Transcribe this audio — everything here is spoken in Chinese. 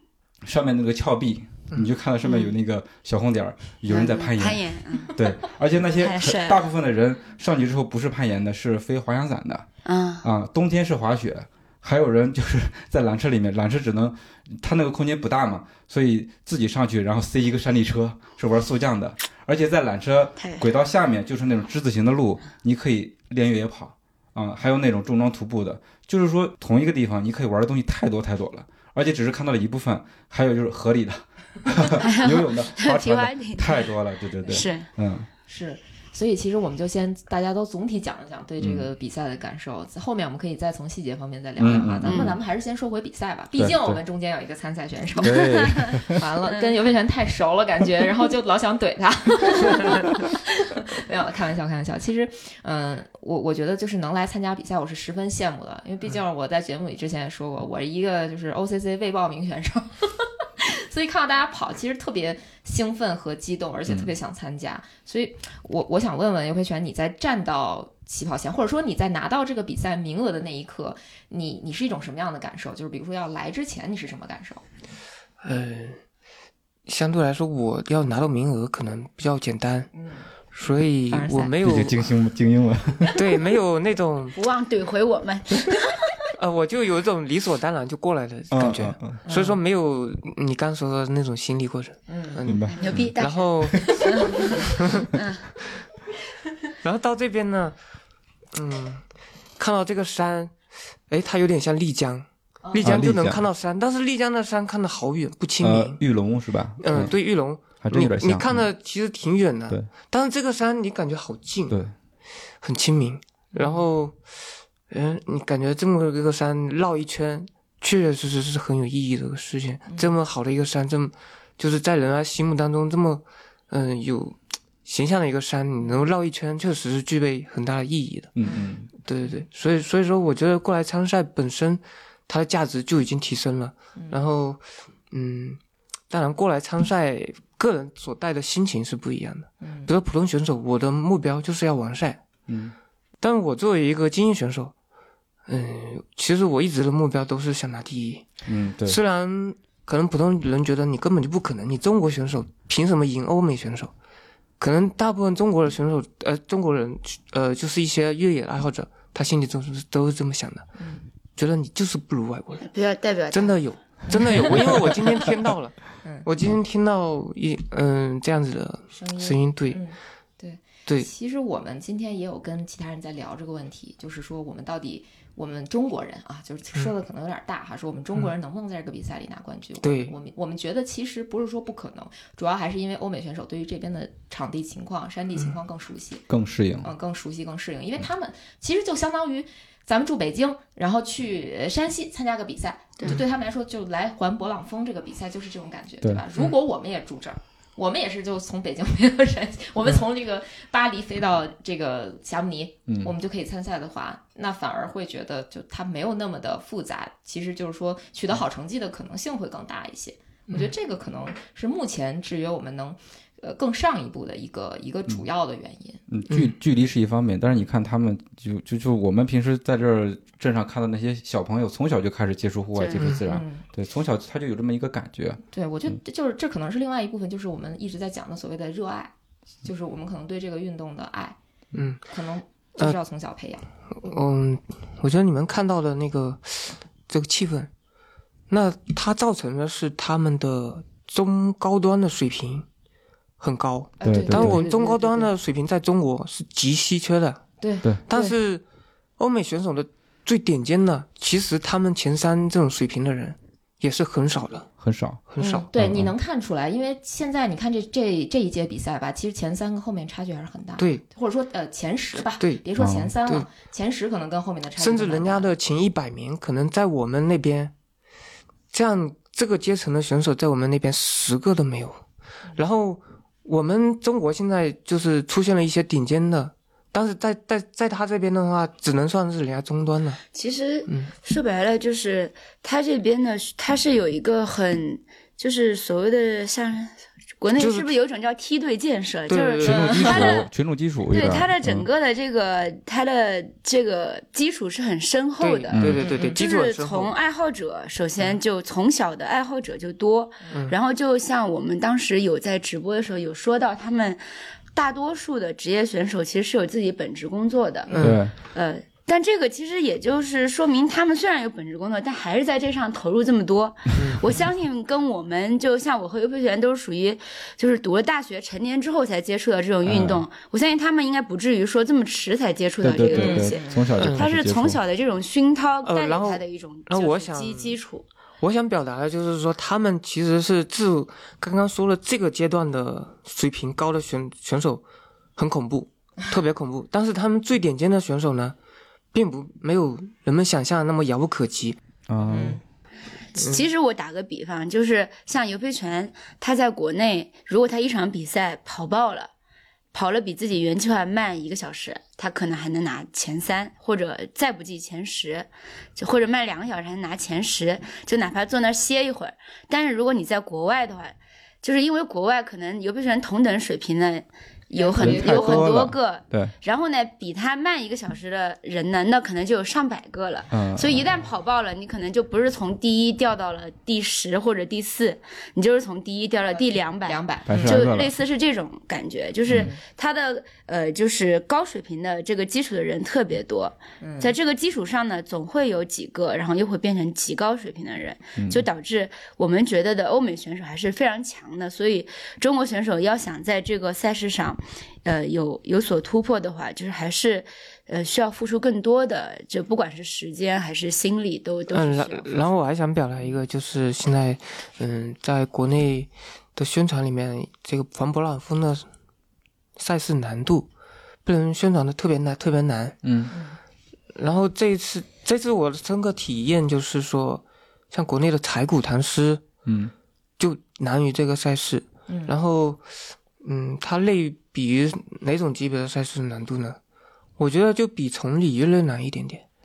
上面那个峭壁，你就看到上面有那个小红点儿，有人在攀岩，攀岩，嗯对，而且那些太帅了大部 啊分的人上去之后不是攀岩的，是飞滑翔伞的嗯啊、冬天是滑雪。还有人就是 在缆车里面，缆车只能它那个空间不大嘛，所以自己上去，然后塞一个山地车，是玩速降的。而且在缆车 太轨道下面就是那种之字形的路，你可以练越野跑啊、还有那种重装徒步的，就是说同一个地方你可以玩的东西太多太多了，而且只是看到了一部分，还有就是河里的、 游泳的、划 皮划船艇的，太多了，对对对，是嗯，是，所以其实我们就先大家都总体讲一讲对这个比赛的感受，后面我们可以再从细节方面再聊聊啊嗯嗯嗯。咱们嗯咱们还是先说回比赛吧，毕对竟对我们中间有一个参赛选手，对，完了跟游佩璇太熟了，感觉，然后就老想怼他。 没有，开玩笑，开玩笑。其实，嗯，我我觉得就是能来参加比赛，我是十分羡慕的，因为毕竟我在节目里之前也说过，我是一个就是 OCC 未报名选手， 所以看到大家跑，其实特别兴奋和激动，而且特别想参加。所以我我想问问尤佩璇，你在站到起跑线，或者说你在拿到这个比赛名额的那一刻，你你是一种什么样的感受？就是比如说要来之前，你是什么感受？呃，相对来说，我要拿到名额可能比较简单，嗯，所以凡尔赛我没有毕竟精英精英了，对没有那种不忘怼回我们。呃，我就有一种理所当然就过来的感觉，嗯嗯嗯所以说没有你刚说的那种心理过程。嗯嗯明白。牛逼！然 后，嗯 然后到这边呢，嗯，看到这个山，哎，它有点像丽江，丽江就啊丽能江看到山，但是丽江的山看得好远，不亲呃民，。玉龙是吧？嗯，，对，玉龙，还真你有点像。你看嗯的其实挺远的，对但是这个山你感觉好近，对，很亲民。然后，嗯，你感觉这么一个山绕一圈，确确实实是很有意义的一个事情。这么好的一个山，这么就是在人家心目当中这么，嗯、有形象的一个山，你能绕一圈，确实是具备很大的意义的。嗯嗯，对对对，所以所以说，我觉得过来参赛本身它的价值就已经提升了。然后，嗯，当然过来参赛，个人所带的心情是不一样的。嗯比如普通选手，我的目标就是要完赛。嗯，但我作为一个精英选手，嗯，其实我一直的目标都是想拿第一。嗯，对，虽然可能普通人觉得你根本就不可能，你中国选手凭什么赢欧美选手？可能大部分中国的选手，呃，中国人，呃，就是一些越野爱好者，他心里总是都是这么想的，觉得你就是不如外国人。不要代表真的有，真的有，我因为我今天听到了嗯，我今天听到一嗯、这样子的声音，声音，对嗯对，其实我们今天也有跟其他人在聊这个问题，就是说我们到底我们中国人啊，就是说的可能有点大哈，说我们中国人能不能在这个比赛里拿冠军？对我们我们觉得其实不是说不可能，主要还是因为欧美选手对于这边的场地情况、山地情况更熟悉，更适应。嗯，更熟悉、更适应，因为他们其实就相当于咱们住北京，然后去呃山西参加个比赛，就对他们来说，就来环勃朗峰这个比赛就是这种感觉，对对嗯吧？如果我们也住这儿。我们也是，就从北京飞到山西，我们从这个巴黎飞到这个霞慕尼，嗯我们就可以参赛的话，那反而会觉得就它没有那么的复杂，其实就是说取得好成绩的可能性会更大一些。我觉得这个可能是目前制约我们能呃更上一步的一个一个主要的原因。嗯，距距离是一方面，但是你看他们就就就我们平时在这儿镇上看到那些小朋友，从小就开始接触户外，对接触自然，嗯，对，从小他就有这么一个感觉。对，我嗯觉得就是这可能是另外一部分，就是我们一直在讲的所谓的热爱，就是我们可能对这个运动的爱，嗯，可能就是要从小培养。嗯，我觉得你们看到的那个这个气氛，那它造成的是他们的中高端的水平很高，呃对对但对我们中高端的水平在中国是极稀缺的，对对但是欧美选手的最顶尖的，其实他们前三这种水平的人也是很少的，很少，很少。嗯对，嗯你嗯能看出来，因为现在你看这这这一届比赛吧，其实前三跟后面差距还是很大。，对，或者说呃前十吧，对别说前三嗯对了，前十可能跟后面的差距甚至更大人家的前一百名，可能在我们那边，这样这个阶层的选手在我们那边十个都没有。嗯然后我们中国现在就是出现了一些顶尖的，但是在在在他这边的话，只能算是人家终端了。其实嗯说白了，就是他这边呢，他是有一个很，就是所谓的像国内就是是不是有一种叫梯队建设，对就是对群对众基他的础，群众基础有对点儿。它的整嗯个的这个它的这个基础是很深厚的，对对对对，嗯基就础很是深从厚。嗯爱好者，首先就从小的爱好者就多，然后就像我们当时有在直播的时候有说到，嗯他们大多数的职业选手其实是有自己本职工作的，对呃，但这个其实也就是说明，他们虽然有本职工作，但还是在这上投入这么多。嗯我相信跟我们就像我和尤佩璇都是属于，就是读了大学成年之后才接触到这种运动。我相信他们应该不至于说这么迟才接触到嗯对这对个对东对西。，从小就开嗯他始是接从触啊小的这种熏陶呃带然给后他的一种然后就我是想基基础。我想表达的就是说，他们其实是自刚刚说了这个阶段的水平高的选选手很恐怖，特别恐怖。但是他们最顶尖的选手呢，并不没有人们想象的那么遥不可及。啊，嗯其实我打个比方，就是像尤佩全，他在国内，如果他一场比赛跑爆了，跑了比自己原计划慢一个小时，他可能还能拿前三，或者再不济前十，就或者慢两个小时还能拿前十，就哪怕坐那儿歇一会儿。但是如果你在国外的话，就是因为国外可能尤佩全同等水平的有很哎人太有很多了多个，对，然后呢，比他慢一个小时的人呢，那可能就有上百个了。嗯，所以一旦跑爆了，你可能就不是从第一掉到了第十或者第四，你就是从第一掉到第两百，两百，白嗯痴就类似是这种感觉，就是他的呃，就是高水平的这个基础的人特别多，在这个基础上呢，总会有几个，然后又会变成极高水平的人，就导致我们觉得的欧美选手还是非常强的，所以中国选手要想在这个赛事上，呃，有有所突破的话，就是还是。呃，需要付出更多的，就不管是时间还是心力，都都是嗯，需要然付出。然后我还想表达一个，就是现在，嗯，在国内的宣传里面，这个环勃朗峰的赛事难度被人宣传的特别难，特别难。嗯然后这一次，这次我的深刻体验就是说，像国内的踩骨唐诗嗯就难于这个赛事。嗯然后，嗯，它类比于哪种级别的赛事难度呢？我觉得就比崇礼越来越难一点点。